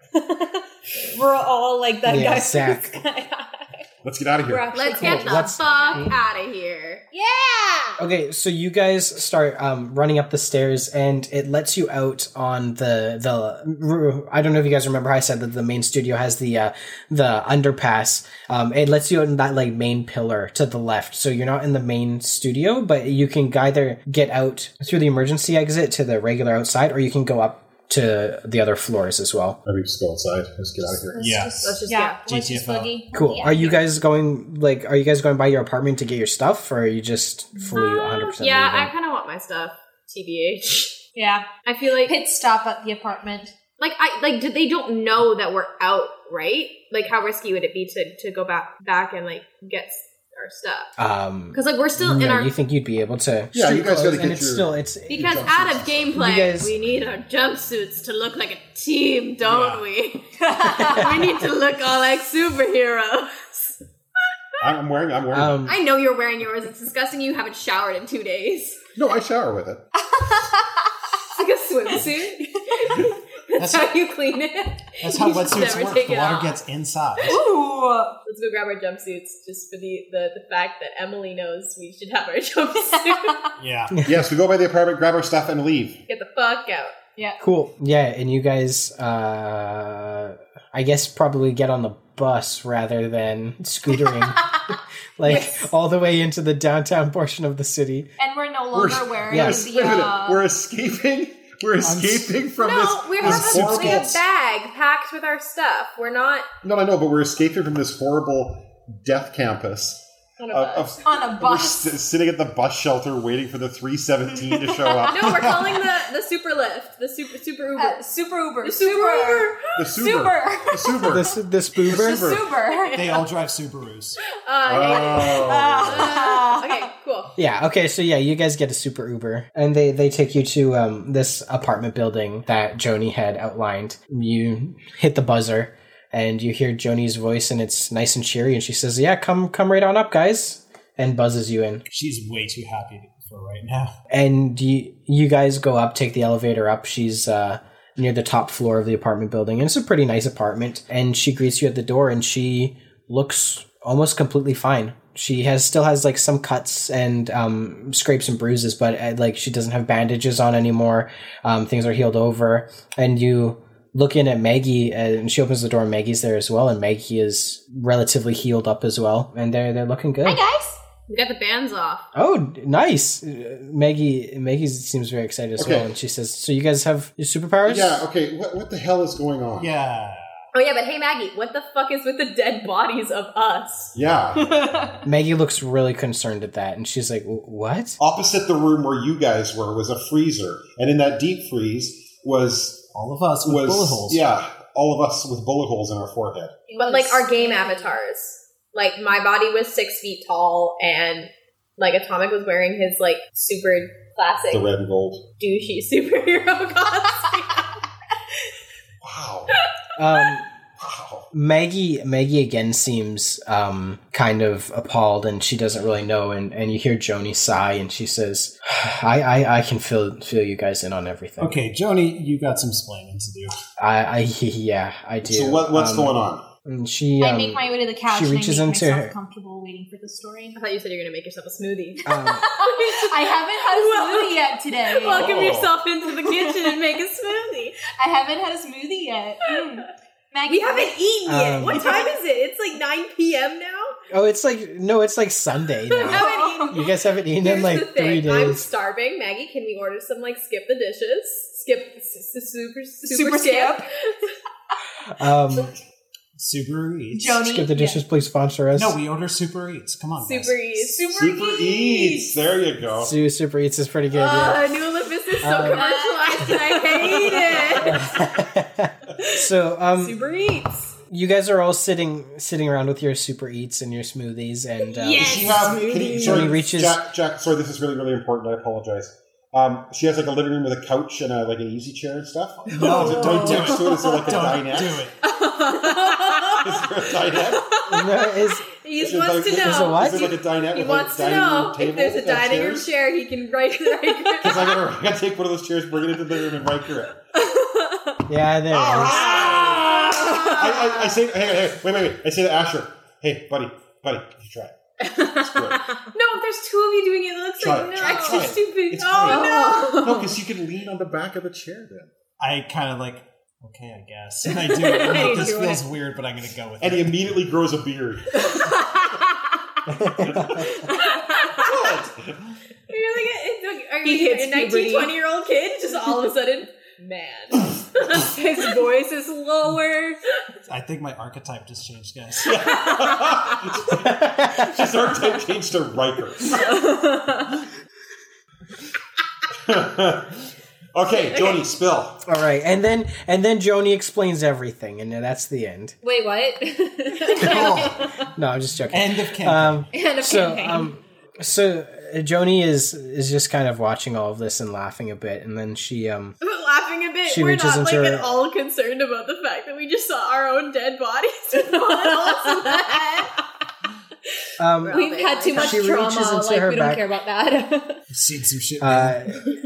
We're all like that Yeah, guy. Zach. Let's get out of here. Let's get the Let's- fuck out of here. Oh, Okay, so you guys start um, running up the stairs, and it lets you out on the the. I don't know if you guys remember. how I said that the main studio has the uh, the underpass. Um, it lets you out in that like main pillar to the left, so you're not in the main studio, but you can either get out through the emergency exit to the regular outside, or you can go up to the other floors as well. I mean, just go outside. Let's get out of here. Yes. Let's just Yeah, yeah. let's just GTFO. boogie. Cool. Are you guys going like? Are you guys going by your apartment to get your stuff, or are you just fully 100? percent Um, Yeah, I kind of want my stuff. TBH. Yeah. I feel like Pit stop at the apartment. like I like did- they don't know that we're out, right? Like how risky would it be to to go back back and like get s- our stuff? Uh, um. Because like we're still No, in our you think you'd be able to? Yeah, you guys gotta clothes, and get it's your- still it's because out of gameplay, You guys- we need our jumpsuits to look like a team, don't we? we need to look all like superheroes. I'm wearing. I'm wearing. um. I know you're wearing yours. It's disgusting. You haven't showered in two days. no, I shower with it. It's like a swimsuit. That's how you clean it. That's how You just wetsuits never work. take The it water off. gets inside. Ooh. Let's go grab our jumpsuits just for the, the, the fact that Emily knows we should have our jumpsuit. Yeah. yes, we go by the apartment, grab our stuff, and leave. Get the fuck out. Cool. Yeah, and you guys, uh, I guess probably get on the bus rather than scootering, like all the way into the downtown portion of the city. And we're no longer We're- wearing yes, the. Wait a minute. uh, We're escaping. We're escaping from No, this. we have this a, we have horrible. a bag packed with our stuff. We're not No, I know, but we're escaping from this horrible death campus. on a of- bus. of- on a we're bus. s- sitting at the bus shelter waiting for the 317 to show up. no, we're calling the, the super lift, the super super Uber. Uh, super Uber. the super Uber. the super. Super. The super. This this boober. Super. Super. They all drive Subarus. Uh, Oh. uh, okay, cool. Yeah. Okay. So yeah, you guys get a super Uber, and they they take you to um, this apartment building that Joni had outlined. You hit the buzzer, and you hear Joni's voice, and it's nice and cheery, and she says, "Yeah, come come right on up, guys," and buzzes you in. She's way too happy for right now. And you you guys go up, take the elevator up. She's uh, near the top floor of the apartment building, and it's a pretty nice apartment. And she greets you at the door, and she looks almost completely fine. She has still has like some cuts and um, scrapes and bruises, but uh, like she doesn't have bandages on anymore. Um, things are healed over, and you look in at Maggie, uh, and she opens the door. and Maggie's there as well, and Maggie is relatively healed up as well, and they're they're looking good. Hi guys, we got the bands off. Oh, d- nice, Uh, Maggie. Maggie seems very excited as Okay. well, and she says, "So you guys have your superpowers?" Yeah, okay, what, what the hell is going on? Yeah. Oh yeah, but hey Maggie, what the fuck is with the dead bodies of us? Yeah. Maggie looks really concerned at that, and she's like, "Wh- "What?" Opposite the room where you guys were was a freezer, and in that deep freeze was All of us with was bullet holes. yeah, all of us with bullet holes in our forehead. But like our game avatars, like my body was six feet tall, and like Atomic was wearing his like super classic The red and gold. douchey superhero costume. Wow. Um, Wow. Maggie Maggie again seems um, kind of appalled and she doesn't really know and, and you hear Joni sigh and she says I, I, I can feel feel you guys in on everything. Okay, Joni, you got some splaining to do. I, I yeah, I do. So what what's Um, going on? And she um, I make my way to the couch. she and I reaches make into myself her- comfortable waiting for the story. I thought you said you were gonna make yourself a smoothie. um, I haven't had a Well- smoothie yet today. Welcome Oh. yourself into the kitchen and make a smoothie. I haven't had a smoothie yet. Mm. Maggie, We haven't eaten yet. Um, what time is it? It's like 9 p.m. now. oh it's like no it's like Sunday I now. haven't eaten. you guys haven't eaten Oh, Here's in the like three thing. I'm days. starving. Maggie, can we order some like skip the dishes? Skip s- s- super Super super, skip. Um, Super Eats. Joni. skip the dishes, please sponsor us. No, we order Super Eats. Come on. guys. Super easy. Super eats. There you go. Su- Super Eats is pretty good. Uh, new Olympus is so Um, commercialized. and I hate it. yeah. so um, Super eats. you guys are all sitting sitting around with your super eats and your smoothies and um, Does she have? Can you, So he sorry, reaches- Jack, Jack. Sorry, this is really, really important. I apologize. Um, she has like a living room with a couch and a, like an easy chair and stuff. No, Is it- don't do next to it. Is there like a Don't dinette? do it. Is there a dinette? no, is- He Is just it wants like- to it Is know. what? there like a dinette He with wants like to dining know room if tables there's a and dining room chairs? chair he can write Because I right. gotta, I gotta take one of those chairs, bring it into the living room, and right here. yeah, there it is. I, I, I say, hey, hey, wait, wait, wait. I say to Asher, hey, buddy, buddy, you try it. Screw it. No, if there's two of you doing it, it looks Try like it, no. try it, try it. stupid. It's oh no. No, because you can lean on the back of the chair then. I kind of like, okay, I guess. And I do it. I'm like, this Do feels weird, but I'm going to go with And he it. immediately grows a beard. What? You're like, it's like are He you hits a 19, puberty. 20 year old kid just all of a sudden mad. His voice is lower. I think my archetype just changed, guys. His archetype changed to Riker. okay, Joni, spill. All right, and then and then Joni explains everything, and that's the end. Wait, what? No, I'm just joking. End of campaign. um, and a so campaign. um, so uh, Joni is is just kind of watching all of this and laughing a bit, and then she um But laughing a bit, She we're reaches not into like her- at all concerned about the fact that we just saw our own dead bodies. We've um had too She reaches into her back- about that. I've seen some shit. uh,